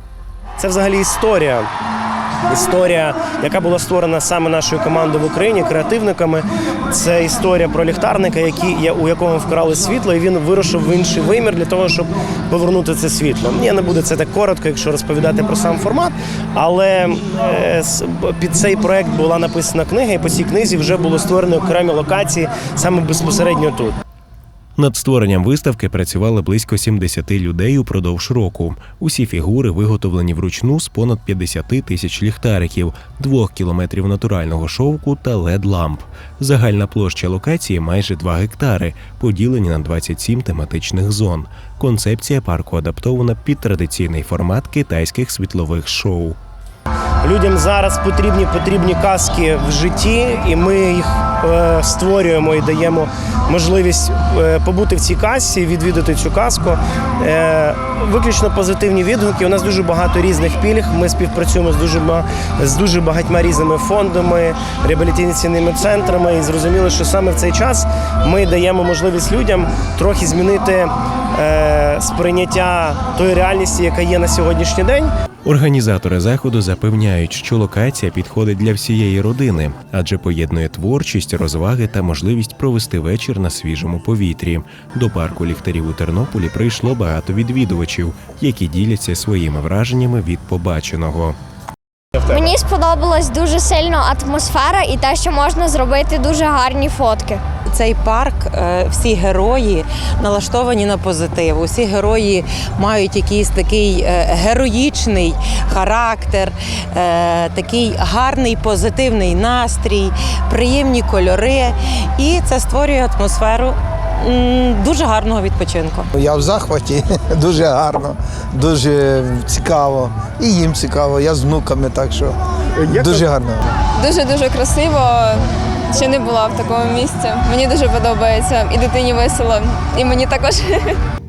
Це взагалі історія. Історія, яка була створена саме нашою командою в Україні, креативниками. Це історія про ліхтарника, який, у якого вкрали світло, і він вирушив в інший вимір для того, щоб повернути це світло. Ні, не буде це так коротко, якщо розповідати про сам формат. Але е, під цей проект була написана книга, і по цій книзі вже було створено окремі локації саме безпосередньо тут. Над створенням виставки працювали близько 70 людей упродовж року. Усі фігури виготовлені вручну з понад 50 тисяч ліхтариків, двох кілометрів натурального шовку та led ламп. Загальна площа локації майже 2 гектари, поділені на 27 тематичних зон. Концепція парку адаптована під традиційний формат китайських світлових шоу. Людям зараз потрібні потрібні казки в житті, і ми їх е, створюємо і даємо можливість е, побути в цій казці, відвідати цю казку. Е, виключно позитивні відгуки. У нас дуже багато різних пільг. Ми співпрацюємо з дуже з дуже багатьма різними фондами, реабілітаційними центрами. І зрозуміло, що саме в цей час ми даємо можливість людям трохи змінити е, сприйняття тої реальності, яка є на сьогоднішній день. Організатори заходу запевняють, що локація підходить для всієї родини, адже поєднує творчість, розваги та можливість провести вечір на свіжому повітрі. До парку ліхтарів у Тернополі прийшло багато відвідувачів, які діляться своїми враженнями від побаченого. Мені сподобалась дуже сильно атмосфера і те, що можна зробити дуже гарні фотки. Цей парк, е, всі герої налаштовані на позитив. Усі герої мають якийсь такий е, героїчний характер, е, такий гарний позитивний настрій, приємні кольори. І це створює атмосферу дуже гарного відпочинку. Я в захваті, дуже гарно, дуже цікаво. І їм цікаво, я з внуками, так що дуже гарно. Дуже дуже красиво. Ще не була в такому місці. Мені дуже подобається. І дитині весело, і мені також.